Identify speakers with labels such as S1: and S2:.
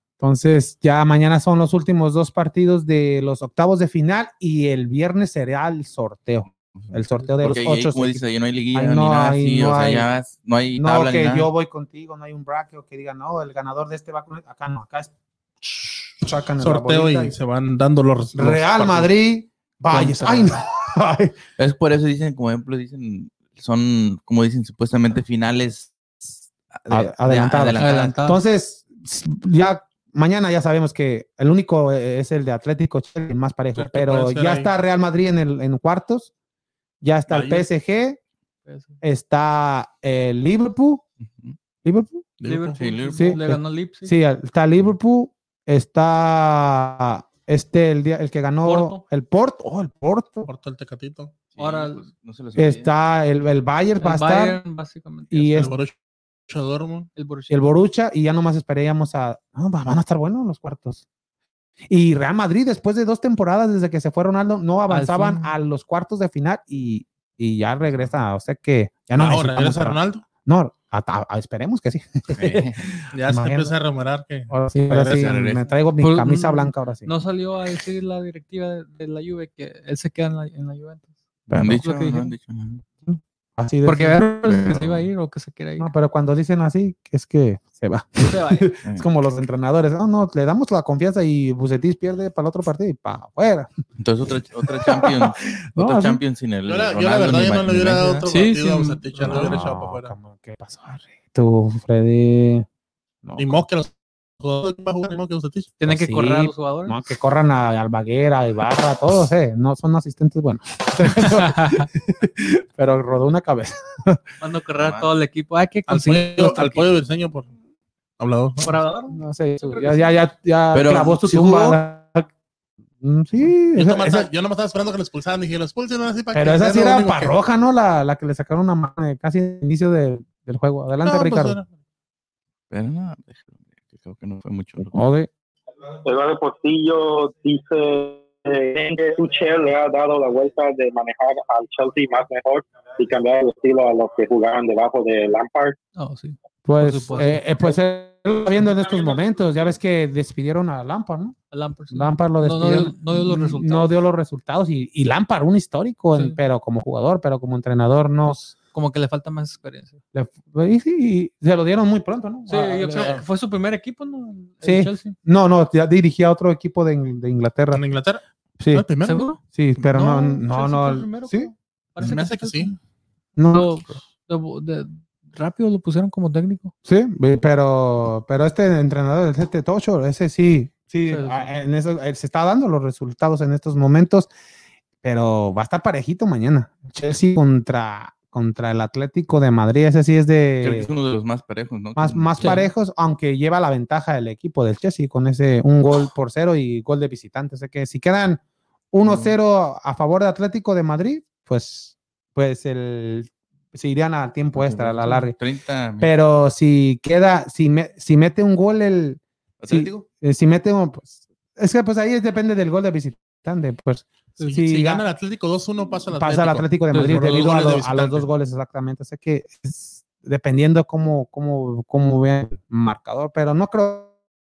S1: Entonces, ya mañana son los últimos dos partidos de los octavos de final y el viernes será el sorteo. El sorteo de
S2: Porque ahí,
S1: los ocho.
S2: como
S1: equipos.
S2: dice, ahí no hay liguilla
S1: Ahí
S2: ni
S1: no
S2: nada
S1: hay-
S2: así,
S1: no
S2: o sea,
S1: hay-
S2: ya es- no hay
S1: no
S2: tabla ni
S1: que
S2: nada.
S1: yo voy contigo, no hay un bracket o que diga, no, el ganador de este va con acá no, acá es sacan el
S3: Sorteo y se van dando los. los
S1: Real
S3: partidos.
S1: Madrid, vaya,
S3: Contra-
S1: ay no. Ay.
S2: Es por eso dicen, como ejemplo, dicen, son, como dicen, supuestamente finales de-
S1: A-
S2: de-
S1: adelantadas.
S4: Adelantado.
S1: Entonces, s- ya mañana ya sabemos que el único eh, es el de Atlético Chelsea, el más parejo,
S3: Sí, que
S1: pero
S3: puede ser
S1: ya
S3: ahí.
S1: está Real Madrid en el en cuartos, ya está el
S3: Ahí.
S1: PSG,
S4: Pues,
S1: está el Liverpool,
S2: Ujú.
S1: Liverpool,
S4: Liverpool,
S2: Sí, Liverpool.
S1: Sí.
S4: le ganó Lipsi.
S1: sí, está Liverpool, está este el día- el que ganó
S4: Porto.
S1: el Porto, oh, el Porto.
S3: Corta el tecatito.
S2: Sí,
S4: Ahora-
S2: pues, no se los olvide.
S1: Está el, el Bayern, va a
S4: el
S1: estar,
S4: Bayern, básicamente.
S1: y
S4: es
S1: es
S3: El Borussia Dortmund.
S4: el Borussia.
S1: el Borucha, y ya nomás esperaríamos a. no, va- van a estar buenos los cuartos. Y Real Madrid, después de dos temporadas desde que se fue Ronaldo, no avanzaban
S4: fin.
S1: a los cuartos de final y, y ya regresa. O sea que ya no.
S3: Ahora
S1: necesitamos
S3: regresa
S1: a-
S3: Ronaldo.
S1: No, a- a- esperemos que sí.
S2: Eh,
S3: Ya se
S1: Imagínate.
S3: empieza a rumorar que.
S1: Ahora sí, ahora sí,
S2: Regresa, regresa.
S1: me traigo mi
S4: Pues,
S1: camisa
S4: mm,
S1: blanca ahora sí.
S4: No salió a decir la directiva de, de la Juve que él se queda en la, en la Juventus.
S2: ¿no han
S1: Pero-
S2: dicho?
S4: lo que
S2: ¿No
S4: dije.
S2: han dicho nada?
S1: así de-
S4: Porque ver que se iba a ir o que se quiere ir.
S1: No, pues, pero cuando dicen así, es que se va.
S4: Se va a ir.
S1: Es como los entrenadores. No, no, le damos la confianza y Bucetis pierde para el otro partido y para afuera.
S2: Entonces otra, otra Champions,
S1: No,
S2: otra
S1: así-
S2: Champions sin el
S3: Yo la, yo la
S2: Ronaldo
S3: verdad
S2: ni
S3: yo no
S2: Ma-
S3: le
S2: ni
S3: hubiera dado
S2: Messi,
S3: otro
S4: Sí,
S3: partido
S4: sí,
S3: a Bucetich, ya lo hubiera
S1: No,
S3: echado para afuera.
S1: ¿cómo? ¿Qué pasó, Harry? Tú, Freddy. No,
S3: Ni modo que los jugadores van a jugar, ni modo que Bucetich.
S4: Tienen que
S1: Sí.
S4: correr a los jugadores.
S1: no, que corran a Albaguera, Ibarra, a todos, eh. No son asistentes buenos. Pero rodó una cabeza.
S4: Van a correr a todo el equipo. Hay que
S3: Al
S4: conseguir
S3: pollo, al pollo briseño por hablador. ¿no?
S4: por ahora.
S1: No sé, ya, ya, ya, ya
S2: Pero,
S1: clavó su
S2: ¿sí
S1: tumba. Mm, Sí,
S3: Yo
S1: esa-
S3: nomás,
S1: esa-
S3: yo nomás estaba esperando que lo expulsaran. Dije, lo expulsen ahora sí para
S1: pero
S3: que.
S1: esa
S3: sea
S1: sí
S3: lo
S1: era
S3: único que-
S1: parroja, ¿no? La, la que le sacaron una mano eh, casi al inicio de- del juego.
S3: No,
S1: Adelante,
S3: pues,
S1: Ricardo.
S3: era-
S2: Pero no, déjalo, que creo que no fue mucho.
S1: Ode.
S5: Eduardo Portillo dice eh, que Tuchel le ha dado la vuelta de manejar al Chelsea más mejor y cambiar el estilo a los que jugaban debajo de Lampard.
S4: No, sí.
S1: Pues,
S4: supuesto.
S1: eh, eh, pues eh, lo está viendo en estos momentos. Ya ves que despidieron a Lampard, ¿no?
S4: Lampard, sí.
S1: Lampard lo
S4: No, no
S1: despidieron.
S4: dio- no dio los resultados.
S1: No dio los resultados. Y, y Lampard, un histórico, en-
S4: Sí.
S1: pero como jugador, pero como entrenador, no.
S4: Como que le falta más experiencia.
S1: le- y sí, y se lo dieron muy pronto, ¿no?
S4: Sí,
S1: Ah,
S4: yo
S1: le-
S4: creo que fue su primer equipo, ¿no? El
S1: Sí.
S4: Chelsea.
S1: No, no, ya dirigía a otro equipo de, In- de Inglaterra.
S3: ¿En Inglaterra?
S1: Sí,
S3: ¿No, el primero?
S4: ¿Seguro?
S1: sí, pero no,
S4: Chelsea
S1: no,
S4: fue
S1: no.
S4: el primero,
S1: sí,
S4: creo. Parece
S3: Me hace que sí.
S1: no,
S4: Lo- lo- pues, de- rápido lo pusieron como técnico.
S1: sí, ve- pero, pero este entrenador, este Tocho, ese sí, sí,
S4: Sí, sí.
S1: a- en eso, eh, se está dando los resultados en estos momentos, pero va a estar parejito mañana. Chelsea contra, contra el Atlético de Madrid, ese sí es
S2: Creo que es
S1: de
S2: uno de los más parejos, ¿no?
S1: más, más
S4: Sí.
S1: parejos, aunque lleva la ventaja el equipo del Chelsea con ese un gol por cero y gol de visitante. O sea que si quedan 1-0 a favor de Atlético de Madrid, pues, pues el, se irían a tiempo extra, pues, a la larga.
S2: 30 mi-
S1: Pero si queda, si, me- si mete un gol el,
S2: Atlético.
S1: eh, si mete un, pues, es que pues ahí depende del gol de visitante, pues
S3: Si,
S1: Sí,
S3: si
S1: ya.
S3: gana el Atlético 2-1, pasa el Atlético.
S1: pasa al Atlético de
S3: Por
S1: Madrid
S3: los
S1: debido a,
S3: goles de
S1: lo- a los dos
S3: visitante.
S1: goles exactamente. Sé que es dependiendo cómo, cómo, cómo vean el marcador, pero no creo